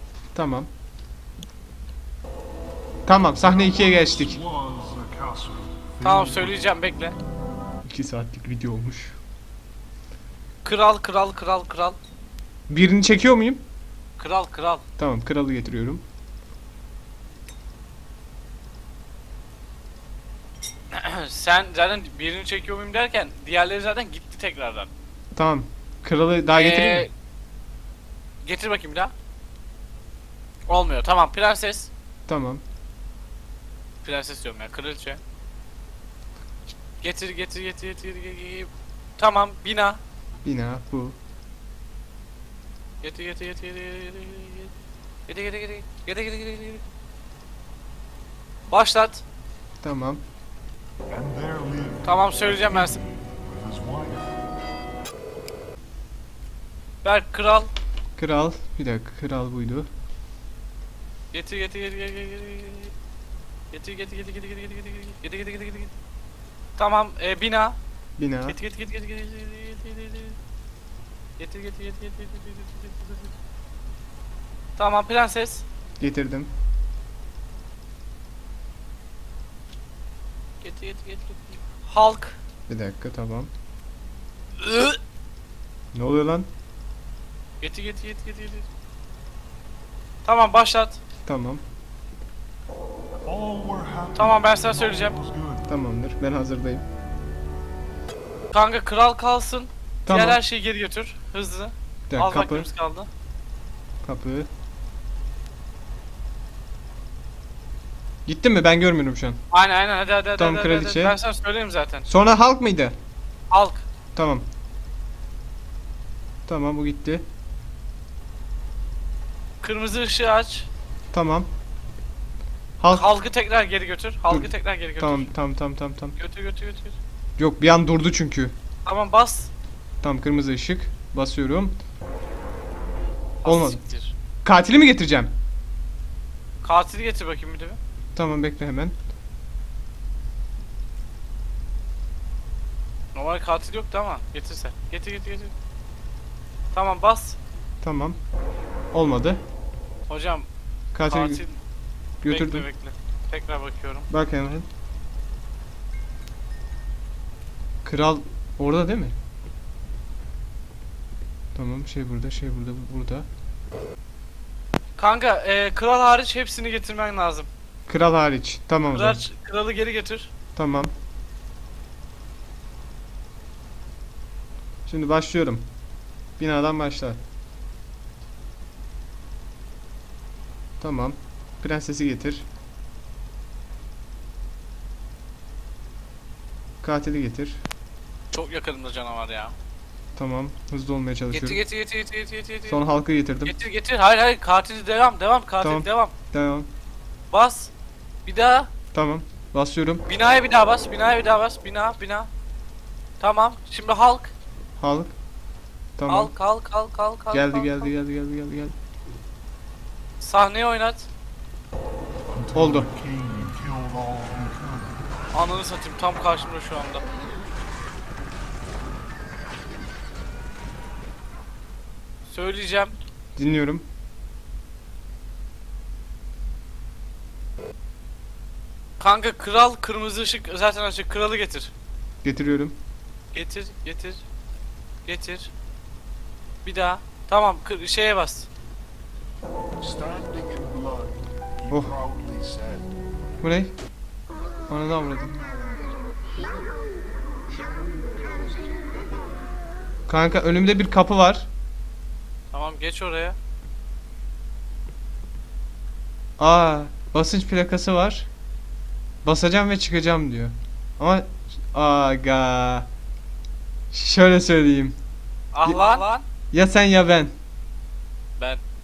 Tamam. Tamam sahne 2'ye geçtik. Tamam söyleyeceğim bekle. 2 saatlik video olmuş. Kral kral kral kral. Birini çekiyor muyum? Kral kral. Tamam kralı getiriyorum. Sen zaten birini çekiyor muyum derken diğerleri zaten gitti tekrardan. Tamam. Kralı daha getireyim Ee, mi? Getir bakayım bir daha. Olmuyor. Tamam prenses. Tamam. Prenses diyorum ya kraliçe. Getir getir getir getir. getir, getir. Tamam bina. Bina bu. Getir getir getir getir. Getir getir getir. Getir getir getir. getir. Başlat. Tamam. And there lived Tamam söyleyeceğim ben. size. Berk kral. Kral. Bir dakika kral buydu. Getir getir getir getir getir. Getir getir getir getir getir getir getir getir getir getir getir. Tamam e, bina. Bina. Getir getir getir getir getir getir getir getir. Getir getir getir getir getir getir getir. Tamam prenses. Getirdim. Getir getir getir. Halk. Bir dakika tamam. Ne oluyor lan? Getir getir getir getir. getir. Tamam başlat. Tamam. Tamam ben sana söyleyeceğim. Tamamdır. Ben hazırdayım. Kanka kral kalsın. Tamam. Diğer her şeyi geri götür. Hızlı. Bir dakika, kapı. vaktimiz kaldı. Kapı. Gittin mi? Ben görmüyorum şu an. Aynen aynen hadi hadi hadi. Tamam, hadi, kraliçe. hadi. Ben sana söyleyeyim zaten. Sonra halk mıydı? Halk. Tamam. Tamam bu gitti. Kırmızı ışığı aç. Tamam. Halk. Halkı tekrar geri götür. Halkı Dur. tekrar geri götür. Tamam tamam tamam tamam tamam. Götür götür götür. Yok bir an durdu çünkü. Tamam bas. Tamam kırmızı ışık. Basıyorum. Bas, Olmadı. siktir. Katili mi getireceğim? Katili getir bakayım bir de. Tamam bekle hemen. Normal katil yoktu ama getirse. Getir getir getir. Tamam bas. Tamam. Olmadı. Hocam Katili katil götürdüm. bekle bekle. Tekrar bakıyorum. Bak hemen. Kral orada değil mi? Tamam şey burada şey burada bu burada. Kanka e, kral hariç hepsini getirmen lazım. Kral hariç. Tamam o Kral, zaman. kralı geri getir. Tamam. Şimdi başlıyorum. Binadan başla. Tamam. Prensesi getir. Katili getir. Çok yakınımda canavar ya. Tamam. Hızlı olmaya Getir çalışıyorum. getir getir getir getir getir. getir. Son halkı getirdim. Getir getir. Hayır hayır katil devam devam katil Tamam. devam. Tamam. Bas. Bir daha. Tamam. Basıyorum. Binaya bir daha bas. Binaya bir daha bas. Bina bina. Tamam. Şimdi halk. Halk. Tamam. Halk halk halk halk halk. Geldi halk, geldi halk. geldi geldi geldi geldi. Sahneyi oynat. Oldu. Ananı satayım tam karşımda şu anda. Söyleyeceğim. Dinliyorum. Kanka kral kırmızı ışık zaten açık. Kralı getir. Getiriyorum. Getir, getir. Getir. Bir daha. Tamam, kır- şeye bas. Standing in blood, he Oh. proudly said, Bu ne? Ananı avradım. Kanka önümde bir kapı var. Tamam, geç oraya. Aa, basınç plakası var. Basacağım ve çıkacağım diyor. Ama aga. Şöyle söyleyeyim. Ah lan. Ya sen ya ben. Ben.